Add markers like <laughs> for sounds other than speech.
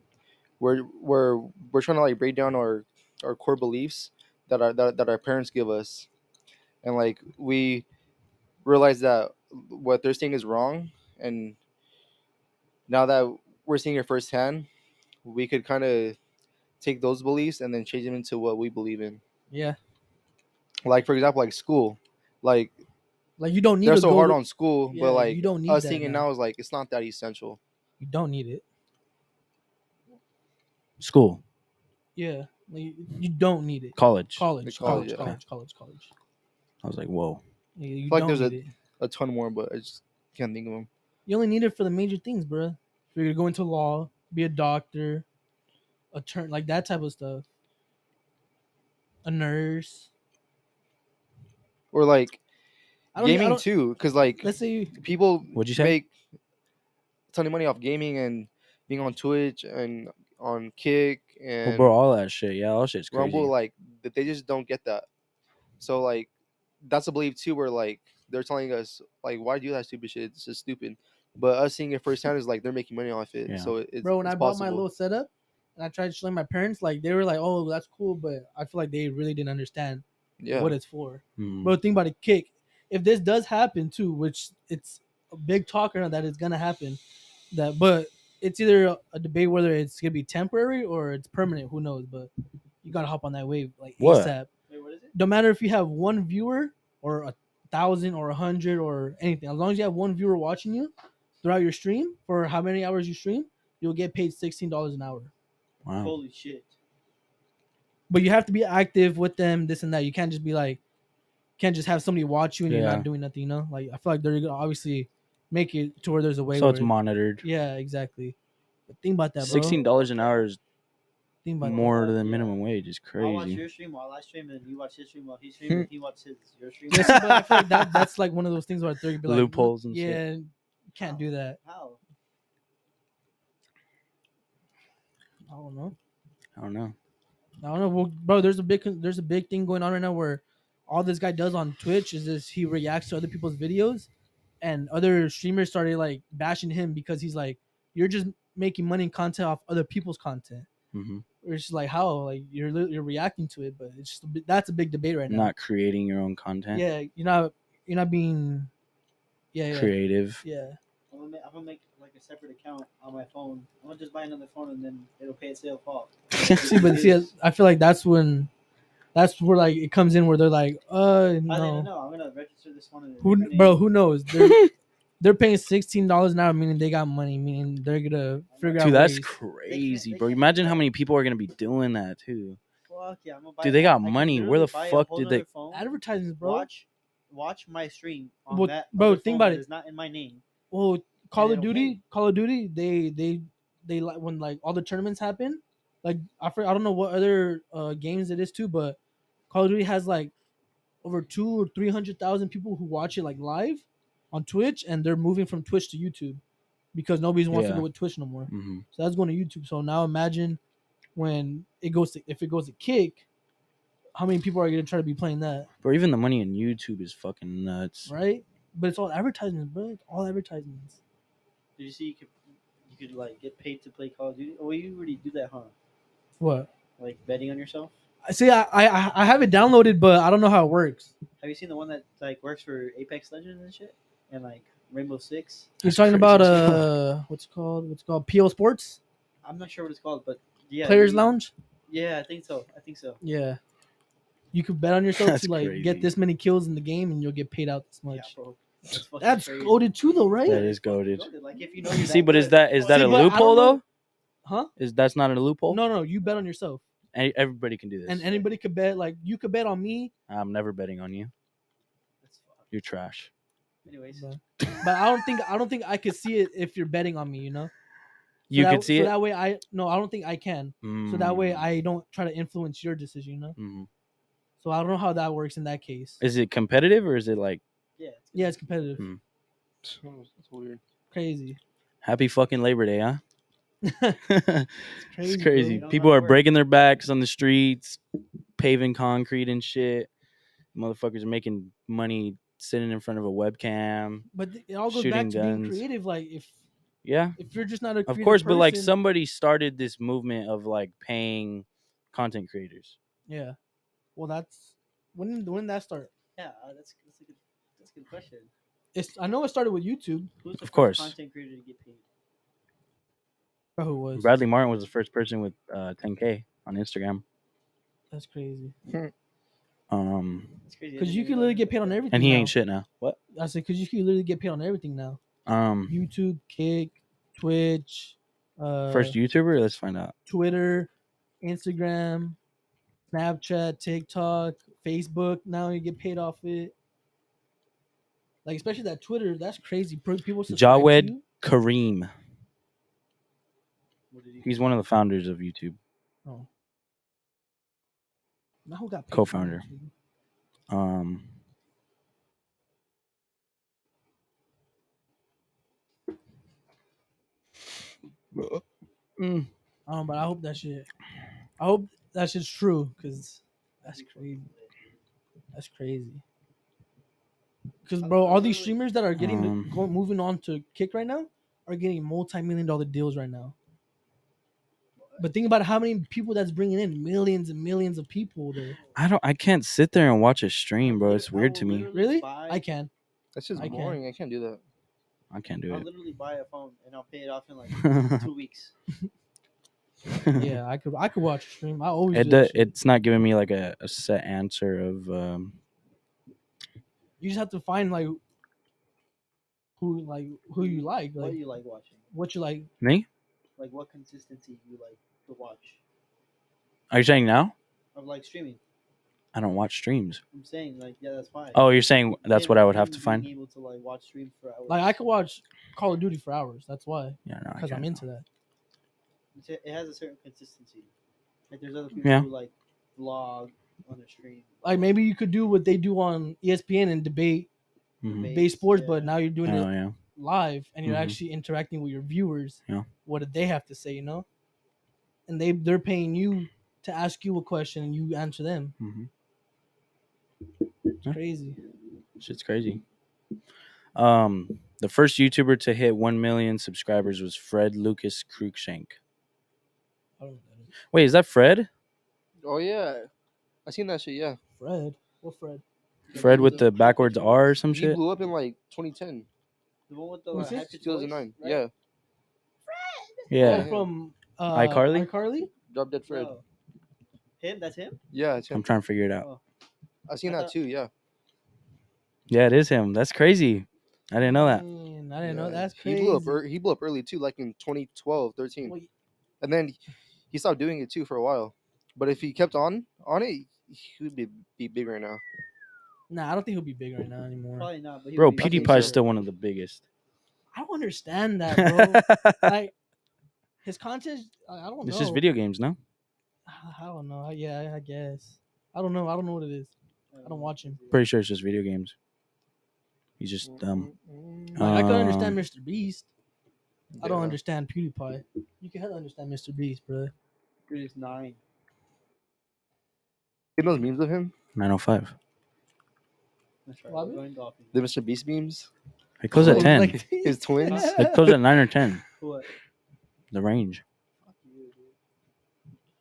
where where we're trying to like break down our our core beliefs that our that, that our parents give us, and like we realize that what they're saying is wrong, and now that we're seeing it firsthand, we could kind of take those beliefs and then change them into what we believe in. Yeah, Like for example, like school, like like you don't need. they're to so go hard to- on school, Yeah, but like you don't need us that seeing it now. now is like it's not that essential. You don't need it. School, Yeah, like you- you don't need it. college. College, college, college, yeah. college, college, college. I was like, whoa. Yeah, You Feel like don't there's a- need it. a ton more, but I just can't think of them. You only need it for the major things, bro. If you're gonna go into law, be a doctor, a turn like that type of stuff, a nurse. Or like I don't. need- I gaming don't- too, because like Let's say you, people What'd you say? make a ton of money off gaming and being on Twitch and on Kick Well, and bro, all that shit. Yeah, all shit's crazy. Rumble. Like that, they just don't get that. So like that's a belief too, where like they're telling us like why do that stupid shit? It's just stupid. But us seeing it firsthand is like they're making money off it. Yeah. So it- it's bro, when it's I bought my possible. little setup and I tried showing my parents, like they were like, "Oh, that's cool," but I feel like they really didn't understand yeah what it's for. Mm. Bro, think about it. Kick. If this does happen too, which it's a big talk around that it's gonna happen, that but it's either a, a debate whether it's gonna be temporary or it's permanent. Who knows? But you gotta hop on that wave like What? ASAP. Wait, what is it? No matter if you have one viewer or a thousand or a hundred or anything, as long as you have one viewer watching you throughout your stream for how many hours you stream, you'll get paid sixteen dollars an hour. wow. Holy shit! But you have to be active with them, this and that. You can't just be like, can't just have somebody watch you and you're Yeah. not doing nothing. You know, like I feel like they're gonna obviously make it to where there's a way. So where it's it- monitored. Yeah, exactly. But think about that, bro. Sixteen dollars an hour is Think about more. more than minimum wage. Is I'll watch crazy. your stream while I stream, and you watch his stream <laughs> while he streams, and he watches your stream. That. Yeah, see, but I feel like that, that's like one of those things where they're gonna be like Loopholes and shit. yeah, you can't do that. How? I don't know. I don't know. I don't know, well, bro. There's a big there's a big thing going on right now where all this guy does on Twitch is this he reacts to other people's videos, and other streamers started like bashing him because he's like, you're just making money and content off other people's content. hmm Or it's just like how like you're li- you're reacting to it, but it's just a bit, that's a big debate right now. Not creating your own content. yeah, you're not you're not being yeah yeah Creative. yeah. I'm gonna, make, I'm gonna make like a separate account on my phone. I'm gonna just buy another phone, and then it'll pay itself <laughs> off. see, but see, I feel like that's when that's where like it comes in where they're like, I uh don't even no, know. I'm gonna register this one. under a who different name. bro who knows. They're, They're paying sixteen dollars an hour, meaning they got money, meaning they're gonna figure <laughs> out. Dude, that's ways. crazy, they bro. can't- Imagine how many people are gonna be doing that too. Fuck yeah, I'm gonna buy Dude, they got I can money. Where literally the buy a fuck whole did they- nother phone, advertisements, bro. Watch, watch my stream on Well, that. bro, other think phone about that it. Is not in my name. Well, Call they of don't Duty, pay. Call of Duty, they they they like when like all the tournaments happen. Like I for, I don't know what other uh, games it is too, but Call of Duty has like over two or three hundred thousand people who watch it like live on Twitch, and they're moving from Twitch to YouTube because nobody wants to Yeah. go with Twitch no more. hmm So that's going to YouTube. So now imagine when it goes to if it goes to Kick, how many people are going to try to be playing that, Bro, even the money in YouTube is fucking nuts. right? But it's all advertisements, bro. It's all advertisements. Did you see you could you could like get paid to play Call of Duty? Oh, you already do that, huh? What? Like betting on yourself. I See, I, I I have it downloaded, but I don't know how it works. Have you seen the one that like works for Apex Legends and shit, and like Rainbow Six? You're That's talking crazy about as uh, what's it called what's it called PO Sports I'm not sure what it's called, but yeah, Players you- Lounge. Yeah, I think so. I think so. Yeah, you could bet on yourself That's to like crazy. get this many kills in the game and you'll get paid out this much. bro. That's, fucking That's crazy. coded too, though, right? That is goaded. Goated, Like if you know you're See, but is good. Oh, that is that See, a but I don't loophole know- though? Huh? Is that's not a loophole? No, no, you bet on yourself, Any- everybody can do this. and anybody could bet. Like you could bet on me, I'm never betting on you. That's fucked. You're trash. Anyways, but, but I don't think I don't think I could see it if you're betting on me. You know, So You that, could see so it. Mm. that way. I no, I don't think I can. So that way, I don't try to influence your decision. You know, Mhm. so I don't know how that works in that case. Is it competitive or is it like yeah, it's good. yeah, it's competitive, Hmm. That's weird. crazy, happy fucking Labor Day, huh? <laughs> it's crazy, it's bro. crazy. Don't know People how it are works. breaking their backs on the streets, paving concrete and shit. Motherfuckers are making money sitting in front of a webcam. But th- it all goes back Shooting to guns. being creative. Like if Yeah. if you're just not a Of creative course, but like person- somebody started this movement of like paying content creators. yeah. Well, that's when when did that start? yeah. uh, That's that's a good that's a good question. It's I know it started with YouTube. Who's the Of first course. content creator to get paid? I forgot Who it was Bradley Martin was the first person with uh, 10k on Instagram. That's crazy. Um, That's crazy. I Because didn't you even can know literally that. get paid on everything. and he now. ain't shit now. What? I said because you can literally get paid on everything now. Um, YouTube, Kick, Twitch, uh, first YouTuber. Let's find out. Twitter, Instagram, Snapchat, TikTok, Facebook. Now you get paid off it. Like especially that Twitter, that's crazy. Pro- People subscribe to Jawed. you? Kareem. What did he- He's one of the founders of YouTube. Oh. Now who got paid for that Co-founder. shit? Um, mm, I don't know, Um, but I hope that shit. I hope that shit's true because that's crazy. That's crazy. Because bro, all these streamers that are getting to Um, go, moving on to Kick right now are getting multi-million dollar deals right now. But think about how many people that's bringing in millions and millions of people there. I don't. I can't sit there and watch a stream, bro. Literally- It's I weird will to me. literally Really? buy- <laughs> I can. That's just I can't. boring. I can't do that. I can't do I'll it. literally buy a phone and I'll pay it off in <laughs> like two weeks. Yeah, I could. I could watch a stream. I always. it do that do, shit. it's not giving me like a, a set answer of um, you just have to find like who like who you like, What do like you like watching? what you like. me. Like what consistency you like to watch Are you saying now? of like streaming? I don't watch streams. I'm saying like yeah, that's fine. Oh, you're saying that's Him- what I would have him to being find? Able to like watch streams for hours. Like I could watch Call of Duty for hours. That's why Yeah, no, I because I'm can't. into that. It's- it has a certain consistency. Like there's other people Yeah. who like vlog on their stream. like maybe you could do what they do on E ESPN and debate Mhm. base sports, yeah. but now you're doing Oh it yeah. live and you're Mhm. actually interacting with your viewers. Yeah. What did they have to say, you know? And they they're paying you to ask you a question and you answer them. hmm It's Yeah. crazy. Shit's crazy. Um, the first YouTuber to hit one million subscribers was Fred Lucas Cruikshank. I don't know. who that is. Wait, is that Fred? Oh yeah, I seen that shit. Yeah, Fred. What Fred? Fred with the backwards R or some He shit? blew up in like 2010, The one with the Who's like, this? happy voice, 2009. right? Yeah, Oh, Yeah. from uh, iCarly? iCarly? drop dead Fred. No. Him? That's him? Yeah, it's I'm him. trying to figure it out. I seen I that thought- too. Yeah, Yeah, it is him. That's crazy. I didn't know that. Man, I didn't know Yeah, that's crazy. He blew up. ear- He blew up early too, like in 2012, 13, Well, y- and then he- he stopped doing it too for a while. But if he kept on on it, he would be, be big right now. nah, I don't think he'll be big right now anymore. Probably not. But he Bro, would be- PewDiePie's still one of the biggest. I don't understand that, <laughs> bro. like his content, I I don't know. It's just video games, no? <sighs> I don't know. Yeah, I guess. I don't know. I don't know what it is. I don't watch him. Pretty sure it's just video games. He's just um Like, I can Um, understand Mr. Beast. I don't Yeah. understand PewDiePie. You can hell understand Mr. Beast, bro. Dude, he's nine. You know those memes of him, Mm-hmm. 905. That's right. Bobby? We're going golfing. the Mr. Beast memes, It closed at Oh, 10. Like, <laughs> his twins. It closed at 9 or 10. What? The range. Fuck you, dude.